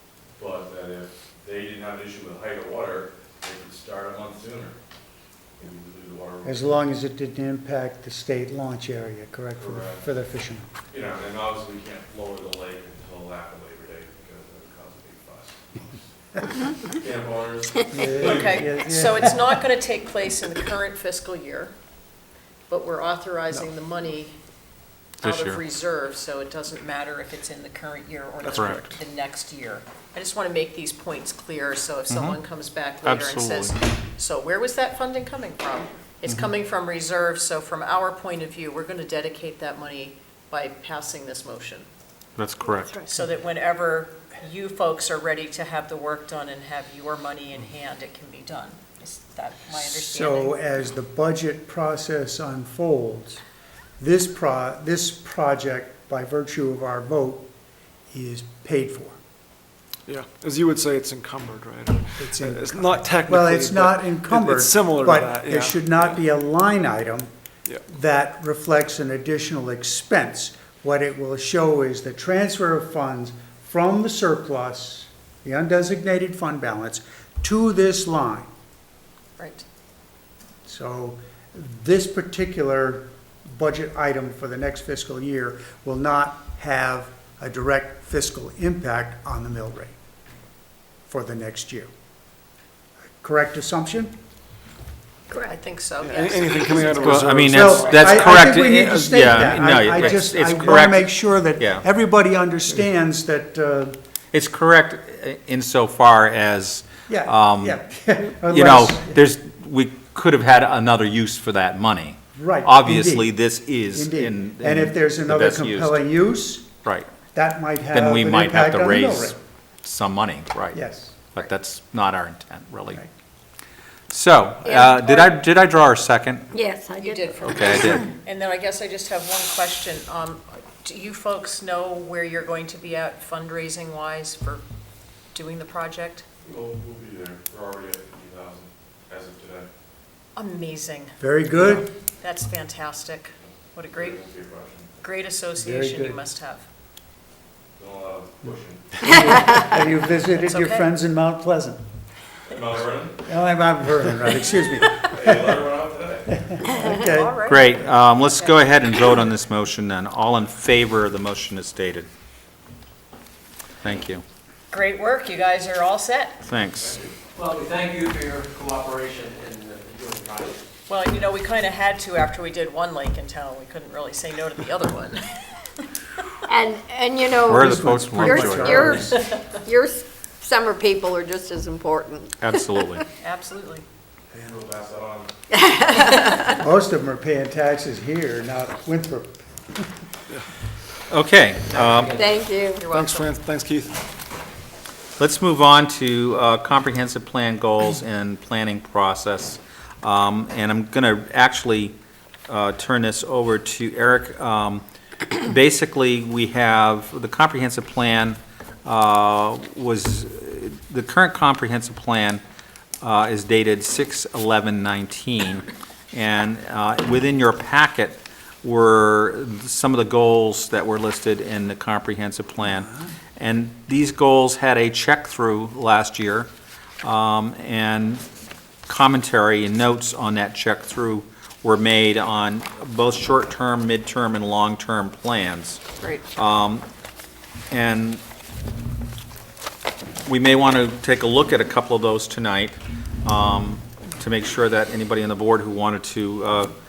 But that if they didn't have an issue with height of water, they could start a month sooner. Maybe we leave the water- As long as it didn't impact the state launch area, correct, for the- Correct. for the fishermen? You know, and obviously we can't lower the lake until after Labor Day because it would cause a big fuss. Camp owners, Yeah, Okay, yeah, so yeah. it's not going to take place in the current fiscal year, but we're authorizing the money This out year. of reserve, so it doesn't matter if it's in the current year or not, That's correct. the next year. I just want to make these points clear, so if Mm-hmm. someone comes back later and says, so where was that funding coming from? It's Mm-hmm. coming from reserve, so from our point of view, we're going to dedicate that money by passing this motion. That's correct. So that whenever you folks are ready to have the work done and have your money in hand, it can be done. Is that my So understanding? as the budget process unfolds, this pro, this project, by virtue of our vote, is paid for. Yeah, as you would say, it's encumbered, right? It's in- It's not technically. Well, it's but not it- encumbered. It's similar to that, But yeah. there should not be a line item Yeah. that reflects an additional expense. What it will show is the transfer of funds from the surplus, the undesignated fund balance, to this line. Right. So this particular budget item for the next fiscal year will not have a direct fiscal impact on the mill rate for the next year. Correct assumption? Correct. I think so, Yeah, yes. any- Anything coming out of reserve. Well, I mean, So, that's, that's I- correct. I think we need Uh, to state yeah, that. no, I- I it's- just, it's I want to correct. make sure that Yeah. everybody understands that, uh, It's correct insofar as, yeah, Um, yeah. you know, Unless- there's, we could have had another use for that money. Right, Obviously, indeed. this is Indeed. in. And in if there's the another best use. compelling use, Right, that might have then an we might have impact to on the mill raise rate. some money, right? Yes. But that's not our intent, really. Right. So, uh, Yeah, did or- I, did I draw our second? Yes, I You did. did for me. Okay, I did. And then I guess I just have one question. Um, Do you folks know where you're going to be at fundraising wise for doing the project? we'll, we'll be there. We're already at fifty thousand as of today. Amazing. Very good. That's fantastic. What a great, That's your question. great association you good. must have. Don't allow uh, pushing. Have you visited It's your okay. friends in Mount Pleasant? Mount Vernon? Oh, I'm Mount Vernon, right, excuse me. Hey, let her run out today. Okay. All right. Great, um, let's go ahead and vote on this motion then. All in favor of the motion as stated? Thank you, Great work. You guys are all set. thanks. Well, we thank you for your cooperation in uh, doing the project. Well, you know, we kind of had to after we did one lake in town. We couldn't really say no to the other one. And, and you know. Where are the folks from Your, Lovejoy? your, your summer people are just as important. Absolutely. Absolutely. Hey, we'll pass that on. Most of them are paying taxes here, not Winthrop. Okay, um, Thank you. You're Thanks, Fran, welcome. thanks, Keith. let's move on to, uh, comprehensive plan goals and planning process. Um, and I'm gonna actually, uh, turn this over to Eric. Um, basically, we have, the comprehensive plan, uh, was, the current comprehensive plan, uh, is dated 6/11/19. And uh, within your packet were some of the goals that were listed in the comprehensive plan. And these goals had a check-through last year, um, and commentary and notes on that check-through were made on both short-term, mid-term, and long-term plans. Great. And we may want to take a look at a couple of those tonight um, to make sure that anybody on the board who wanted to uh,